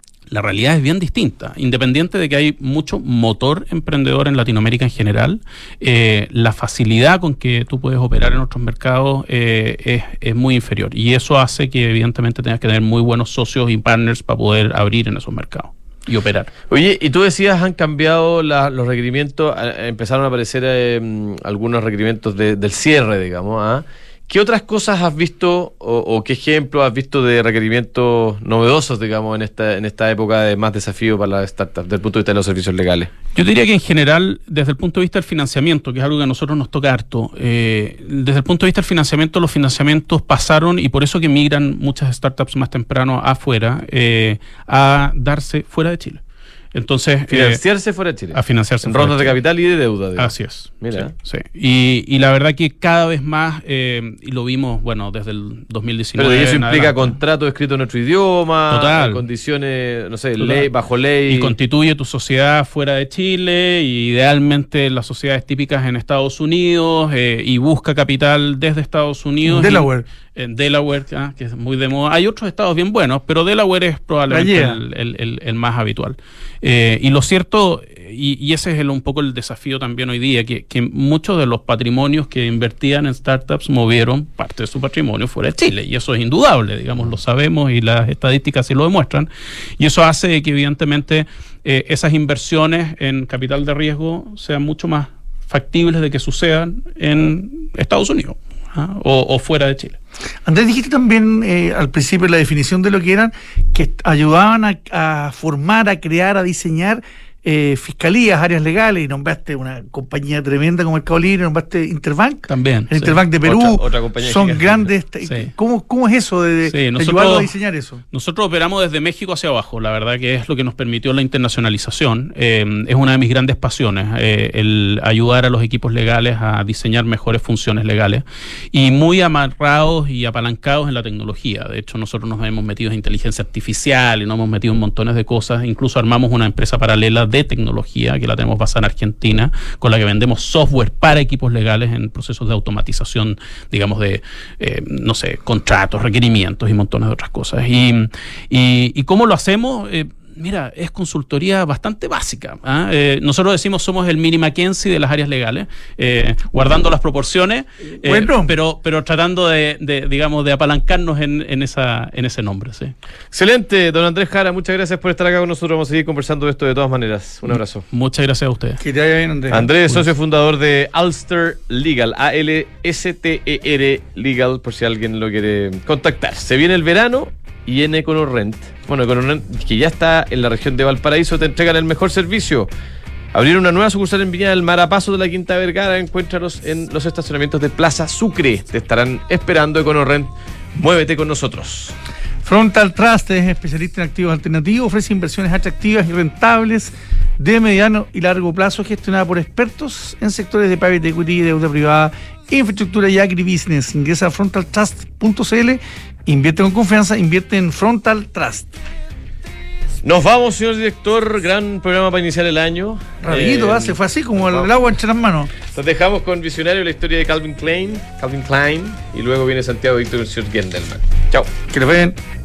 la realidad es bien distinta. Independiente de que hay mucho motor emprendedor en Latinoamérica en general, eh, la facilidad con que tú puedes operar en otros mercados eh, es, muy inferior. Y eso hace que evidentemente tengas que tener muy buenos socios y partners para poder abrir en esos mercados y operar. Oye, y tú decías, han cambiado la- los requerimientos, empezaron a aparecer mm, algunos requerimientos de- del cierre, digamos. ¿ah? ¿Qué otras cosas has visto o, qué ejemplos has visto de requerimientos novedosos, digamos, en esta, en esta época de más desafío para las startups, desde el punto de vista de los servicios legales? Yo diría que en general, desde el punto de vista del financiamiento, que es algo que a nosotros nos toca harto, eh, desde el punto de vista del financiamiento, los financiamientos pasaron, y por eso que migran muchas startups más temprano afuera, eh, a darse fuera de Chile. Entonces, eh, Financiarse fuera de Chile. a financiarse. En fuera rondas de Chile. capital y de deuda. digo. Así es. Mira. Sí, sí. Y, y la verdad que cada vez más, eh, y lo vimos, bueno, desde el 2019. Pero eso implica contrato escrito en nuestro idioma, Total. condiciones, no sé, Total. ley, bajo ley. Y constituye tu sociedad fuera de Chile, y idealmente las sociedades típicas en Estados Unidos, eh, y busca capital desde Estados Unidos. Delaware. Y- en Delaware, ah, que es muy de moda. Hay otros estados bien buenos, pero Delaware es probablemente La lleva. el, el- el- el más habitual. Eh, y lo cierto, y, y ese es el- un poco el desafío también hoy día, que, que muchos de los patrimonios que invertían en startups movieron parte de su patrimonio fuera de Chile. Y eso es indudable, digamos, lo sabemos y las estadísticas sí lo demuestran. Y eso hace que evidentemente eh, esas inversiones en capital de riesgo sean mucho más factibles de que sucedan en Estados Unidos ¿ah? o, o fuera de Chile. Andrés, dijiste también eh, al principio la definición de lo que eran, que ayudaban a, a formar, a crear, a diseñar eh, fiscalías, áreas legales, y nombraste una compañía tremenda como Mercado Libre, nombraste Interbank. También. El sí. Interbank de Perú Otra- otra compañía son gigante. grandes. Sí. ¿Cómo, ¿Cómo es eso de, Sí, de nosotros- ayudarlo a diseñar eso? Nosotros operamos desde México hacia abajo, la verdad que es lo que nos permitió la internacionalización. Eh, es una de mis grandes pasiones, eh, el ayudar a los equipos legales a diseñar mejores funciones legales y muy amarrados y apalancados en la tecnología. De hecho, nosotros nos hemos metido en inteligencia artificial y nos hemos metido en montones de cosas. Incluso armamos una empresa paralela de tecnología que la tenemos basada en Argentina, con la que vendemos software para equipos legales en procesos de automatización, digamos, de, eh, no sé, contratos, requerimientos y montones de otras cosas. Y, y, cómo lo hacemos? Eh, Mira, es consultoría bastante básica. ¿ah? Eh, nosotros decimos somos el mini McKinsey de las áreas legales, eh, guardando las proporciones, eh, Bueno. pero, pero tratando de, de, digamos, de apalancarnos en, en, esa, en ese nombre. ¿sí? Excelente, don Andrés Jara, muchas gracias por estar acá con nosotros. Vamos a seguir conversando de esto de todas maneras. Un abrazo. Muchas gracias a ustedes. Que te vaya bien, Andrés. Andrés, socio fundador de Ulster Legal, A-L-S-T-E-R E Legal, por si alguien lo quiere contactar. Se viene el verano y en EconoRent, bueno, EconoRent, que ya está en la región de Valparaíso, te entregan el mejor servicio. Abrieron una nueva sucursal en Viña del Mar a paso de la Quinta Vergara. Encuéntralos en los estacionamientos de Plaza Sucre. Te estarán esperando EconoRent. Muévete con nosotros. Frontal Trust es especialista en activos alternativos, ofrece inversiones atractivas y rentables de mediano y largo plazo gestionada por expertos en sectores de private equity, deuda privada, infraestructura y agribusiness. Ingresa a frontaltrust.cl, invierte con confianza, invierte en Frontal Trust. Nos vamos, señor director. Gran programa para iniciar el año. Rapidito, Eh, ¿ah? se fue así como el, el agua entre las manos. Nos dejamos con Visionario la historia de Calvin Klein, Calvin Klein y luego viene Santiago Víctor Gendelman. Chao. Que le vayan.